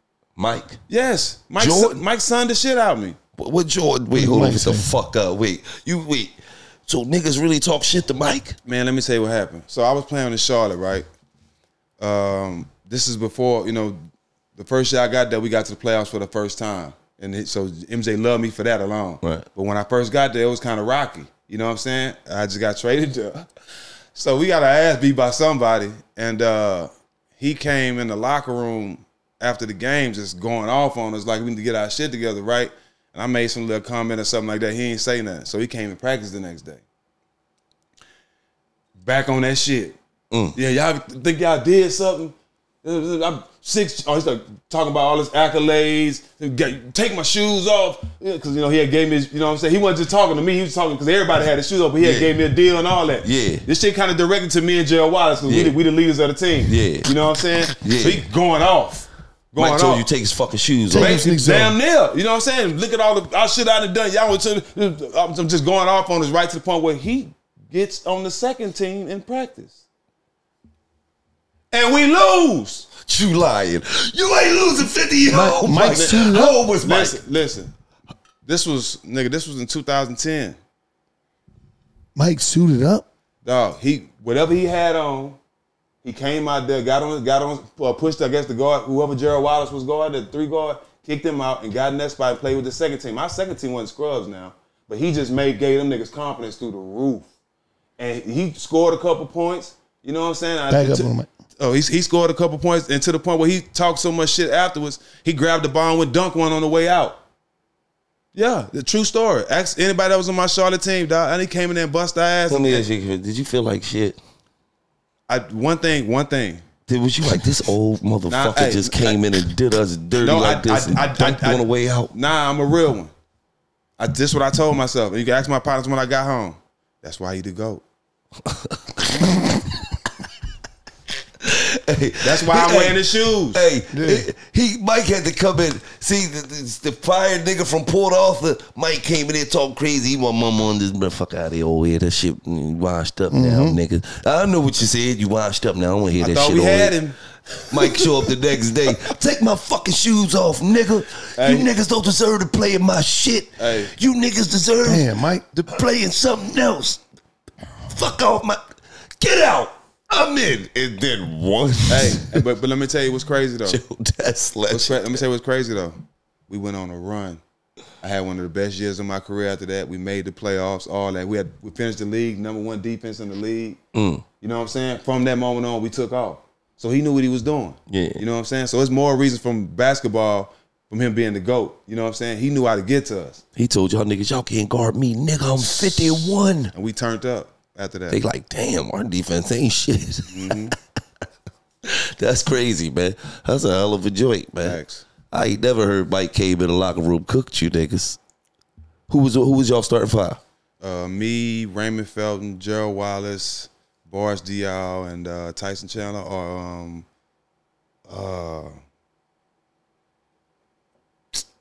Mike. Yes, Mike. Jordan? Mike sunned the shit out of me. What, what Jordan? Wait, hold on. Mike the fuck up. Wait, you wait. So niggas really talk shit to Mike? Man, let me tell you what happened. So I was playing in Charlotte, right? Um, this is before you know the first year I got there. We got to the playoffs for the first time, and it, so MJ loved me for that alone. Right. But when I first got there, it was kind of rocky. You know what I'm saying? I just got traded there, so we got our ass beat by somebody, and uh, he came in the locker room after the game, just going off on us like we need to get our shit together, right? And I made some little comment or something like that. He ain't say nothing, so he came and practiced the next day back on that shit. Mm. Yeah, y'all think y'all did something? I'm six. Oh, he started talking about all his accolades. Take my shoes off because you know he had gave me. His, you know what I'm saying he wasn't just talking to me. He was talking because everybody had his shoes off. But he had gave me a deal and all that. Yeah. this shit kind of directed to me and Gerald Wallace because Yeah. we, the, we the leaders of the team. Yeah. you know what I'm saying. Yeah. so he going off. Going Mike told off. you take his fucking shoes off. his- Damn, near. You know what I'm saying? Look at all the all shit I done done. Y'all went to I'm just going off on us right to the point where he gets on the second team in practice. And we lose. You lying. You ain't losing 50 year old Mike Mike. suited up. How old was Mike? Listen, listen. This was nigga, this was in 2010. Mike suited up. Dog, he whatever he had on, he came out there, got on, got on, uh, pushed against the guard, whoever Gerald Wallace was guard, the three guard, kicked him out and got in that spot and played with the second team. Our second team wasn't scrubs now, but he just made gave them niggas confidence through the roof, and he scored a couple points. You know what I'm saying? I- Back up to- on Oh, he, he scored a couple points, and to the point where he talked so much shit afterwards, he grabbed the ball and went dunk one on the way out. Yeah, the true story. Ask anybody that was on my Charlotte team, dog. And he came in there and bust our ass. Let me ask you, did you feel like shit? I, one thing, one thing. Did, was you like this old motherfucker hey, just came in and did us dirty No, like I- this I- and I- dunked I- on the way out? Nah, I'm a real one. I this what I told myself. And you can ask my partners when I got home. That's why he the GOAT. That's why I'm Hey, wearing the shoes. Hey, he, he Mike had to come in. See the, the, the fire nigga from Port Arthur. Mike came in there talking crazy. He want mama on this motherfucker out of here over here. That shit mm, washed up now, nigga. I know what you said. You washed up now. I don't want to hear Mm-hmm. I that thought shit we over had here. him. Mike show up the next day. Take my fucking shoes off, nigga. Hey. You niggas don't deserve to play in my shit. Hey. You niggas deserve Damn, Mike. to play in something else. Fuck off my. Get out. I'm in. And then one. Hey, but but let me tell you what's crazy though. That's What's cra- let me tell you what's crazy though. We went on a run. I had one of the best years of my career after that. We made the playoffs, all that. We had we finished the league, number one defense in the league. Mm. You know what I'm saying? From that moment on, we took off. So he knew what he was doing. Yeah. You know what I'm saying? So it's more reason from basketball from him being the GOAT. You know what I'm saying? He knew how to get to us. He told y'all niggas, y'all can't guard me, nigga. I'm 51. And we turned up after that. They like, damn, our defense ain't shit. Mm-hmm. That's crazy, man. That's a hell of a joint, man. Facts. I ain't never heard Mike came in the locker room cooked you niggas. Who was who was y'all starting five? Uh, me, Raymond Felton, Gerald Wallace, Boris Diaw, and uh, Tyson Chandler or um uh